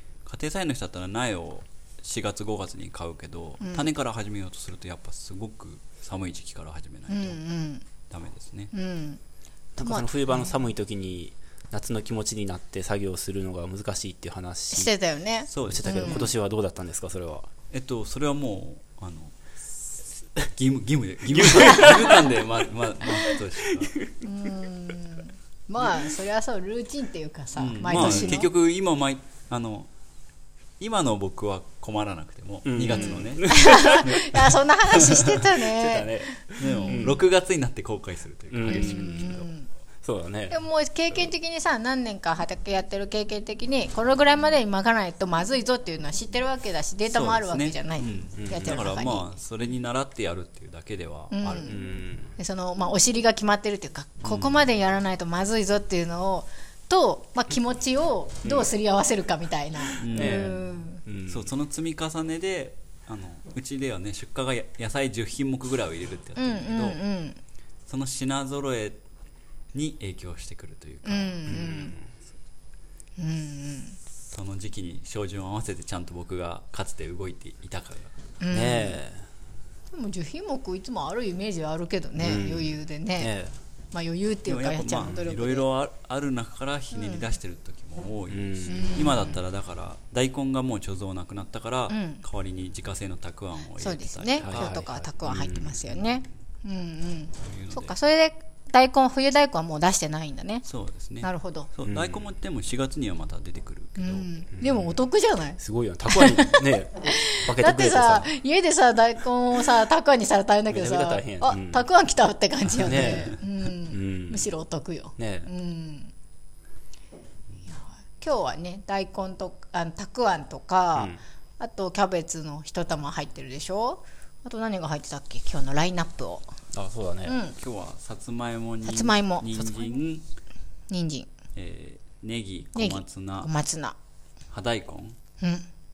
家庭菜園の人だったら苗を4月5月に買うけど、種から始めようとするとやっぱすごく寒い時期から始めなういとんダメですね、うんうんなんかその冬場の寒い時に夏の気持ちになって作業するのが難しいっていう話してたよねそうでしすてたけど、今年はどうだったんですかそれはえっとそれはもうあの義務義務で義務義務感でまままとしまあそれはそうルーチンっていうかさ、た、うん毎年の、まあ、結局今毎あの今の僕は困らなくても、ん2月のね、あそんな話して たねでも6月になって後悔するというか、うん激しく聞くとそうだねでももう経験的にさ何年か畑やってる経験的にこのぐらいまでに巻かないとまずいぞっていうのは知ってるわけだしデータもあるわけじゃない、そうですねうんやってだるから中に、まあそれに習ってやるっていうだけではある、うんでそのまあ、お尻が決まってるっていうかここまでやらないとまずいぞっていうのをと、まあ、気持ちをどうすり合わせるかみたいな、うんねえうんそうその積み重ねであのうちではね出荷がや野菜10品目ぐらいを入れるってやってうんうんんるだけど、うんその品揃えに影響してくるというか、その時期に照準を合わせてちゃんと僕がかつて動いていたかがねえでも10品目いつもあるイメージはあるけどね、余裕でねねまあ、余裕っていでうもかややっっちゃぱんのまあ努い力ろいろあある中からひねり出してる時も多いし、今だったらだから大根がもう貯蔵なくなったから、代わりに自家製のたくあんを入れてたそうりですね、はい今日とかはたくあん入ってますよね、うん、うんいうのでそっかそれで大根冬大根はもう出してないんだねそうですねなるほど、そう大根もでも4月にはまた出てくるけど、うん、でもお得じゃない、すごいよねたくあんね 化けだてくれてってささ家でさ大根をさたくあんにしたら大変だけどめちゃさめちゃ大変あうんたくあん来たって感じよねねう、うんんむしろお得よね今日はね大根とあのたくあんとか、あとキャベツの一玉入ってるでしょあと何が入ってたっけ今日のラインナップをあそうだね今日はさつまいもにさつまいも人参、人参えー、ネギネ小ギ松菜小松菜葉大根うん